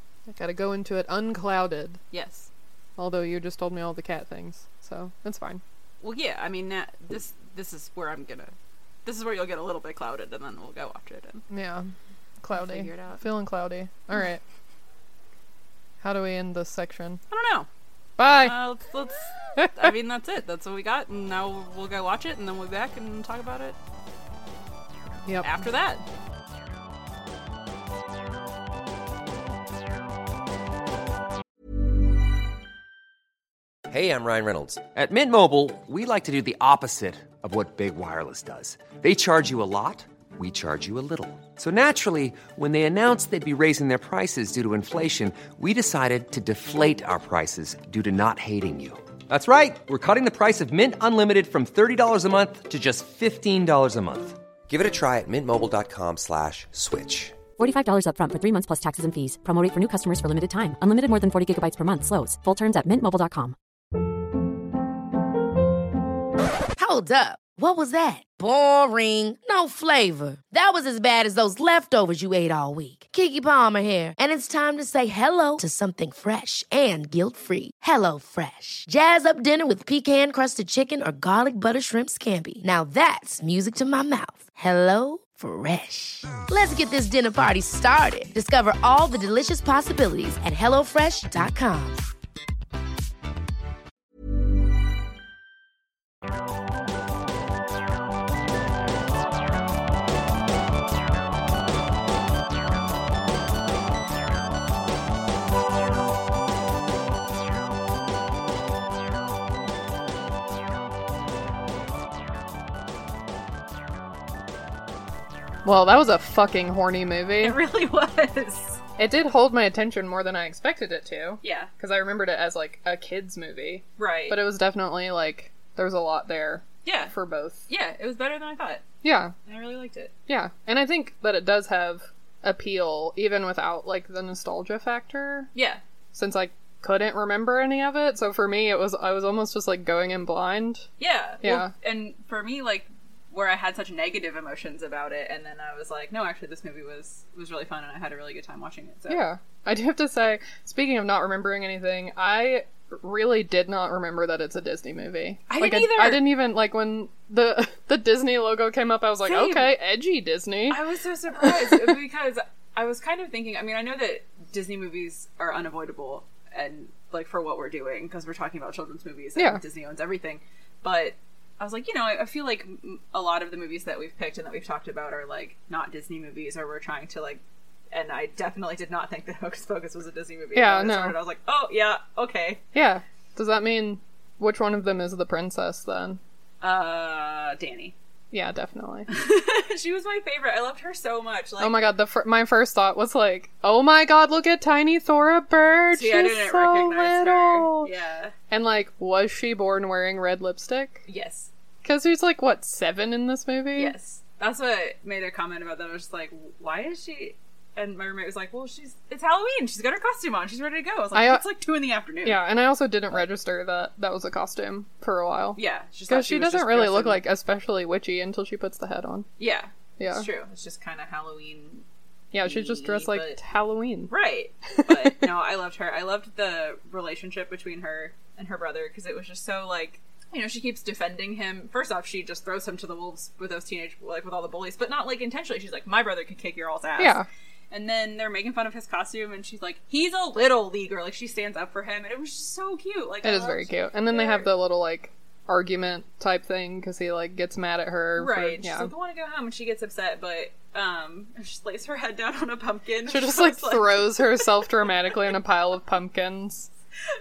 I gotta go into it unclouded. Yes. Although you just told me all the cat things, so that's fine. Well, yeah. I mean, that, this this is where I'm gonna. This is where you'll get a little bit clouded, and then we'll go watch it. And Yeah, cloudy. figure it out. Feeling cloudy. All right. How do we end this section? I don't know. Bye. Uh, let's, let's. I mean, that's it. That's what we got, and now we'll go watch it, and then we'll be back and talk about it yep. after that. Hey, I'm Ryan Reynolds. At Mint Mobile, we like to do the opposite of what Big Wireless does. They charge you a lot, we charge you a little. So naturally, when they announced they'd be raising their prices due to inflation, we decided to deflate our prices due to not hating you. That's right. We're cutting the price of Mint Unlimited from $30 a month to just $15 a month. Give it a try at mintmobile.com slash switch. $45 upfront for three months plus taxes and fees. Promo rate for new customers for limited time. Unlimited more than 40 gigabytes per month. Slows. Full terms at mintmobile.com. Hold up. What was that? Boring. No flavor. That was as bad as those leftovers you ate all week. Kiki Palmer here, and it's time to say hello to something fresh and guilt-free. Hello Fresh. Jazz up dinner with pecan-crusted chicken or garlic butter shrimp scampi. Now that's music to my mouth. Hello Fresh. Let's get this dinner party started. Discover all the delicious possibilities at hellofresh.com. Well, that was a fucking horny movie. It really was. It did hold my attention more than I expected it to, Yeah. because I remembered it as like a kids movie. Right. But it was definitely like there was a lot there yeah. for both. yeah, it was better than I thought. Yeah, And I really liked it. yeah, and I think that it does have appeal even without like the nostalgia factor, Yeah. since I couldn't remember any of it. So for me, it was I was almost just like going in blind. Yeah. Yeah. Well, and for me, like where I had such negative emotions about it, and then I was like, no, actually, this movie was was really fun, and I had a really good time watching it. So Yeah. I do have to say, speaking of not remembering anything, I really did not remember that it's a Disney movie. I like, didn't either. I, didn't even like when the the Disney logo came up. I was like, Same. okay, edgy Disney. I was so surprised because I was kind of thinking. I mean, I know that Disney movies are unavoidable, and like for what we're doing, because we're talking about children's movies, and Yeah. Disney owns everything. But I was like, you know, I, I feel like m- a lot of the movies that we've picked and that we've talked about are like not Disney movies, or we're trying to like. And I definitely did not think that Hocus Pocus was a Disney movie. Yeah, When it no. started, I was like, oh yeah, okay. yeah. Does that mean which one of them is the princess then? Uh, Danny. Yeah, definitely. she was my favorite. I loved her so much. Like, oh my god, the fir- my first thought was like, "Oh my god, look at tiny Thora Bird. see, She's I didn't so recognize little." her. Yeah. And like, was she born wearing red lipstick? Yes. Cuz she's like what, 7 in this movie? Yes, that's what made a comment about that. I was just like, why is she? And my roommate was like, well, she's it's Halloween. She's got her costume on. She's ready to go. I was like, I, uh, it's like two in the afternoon. Yeah, and I also didn't register that that was a costume for a while. yeah. She Because she, doesn't really look like especially witchy until she puts the head on. Yeah, Yeah. it's true. It's just kind of Halloween, Yeah, she's just dressed like But- Halloween. right? But no, I loved her. I loved the relationship between her and her brother because it was just so like. You know, she keeps defending him. First off, she just throws him to the wolves with those teenage, like with all the bullies, but not like intentionally. She's like, "My brother could kick your all's ass." Yeah. And then they're making fun of his costume, and she's like, "He's a little leaguer." Like she stands up for him, and it was just so cute. Like It is very cute. And then they have the little like argument type thing because he like gets mad at her. for- right. She's yeah. like, "I want to go home," and she gets upset, but um, she just lays her head down on a pumpkin. she just I like was throws herself dramatically in a pile of pumpkins.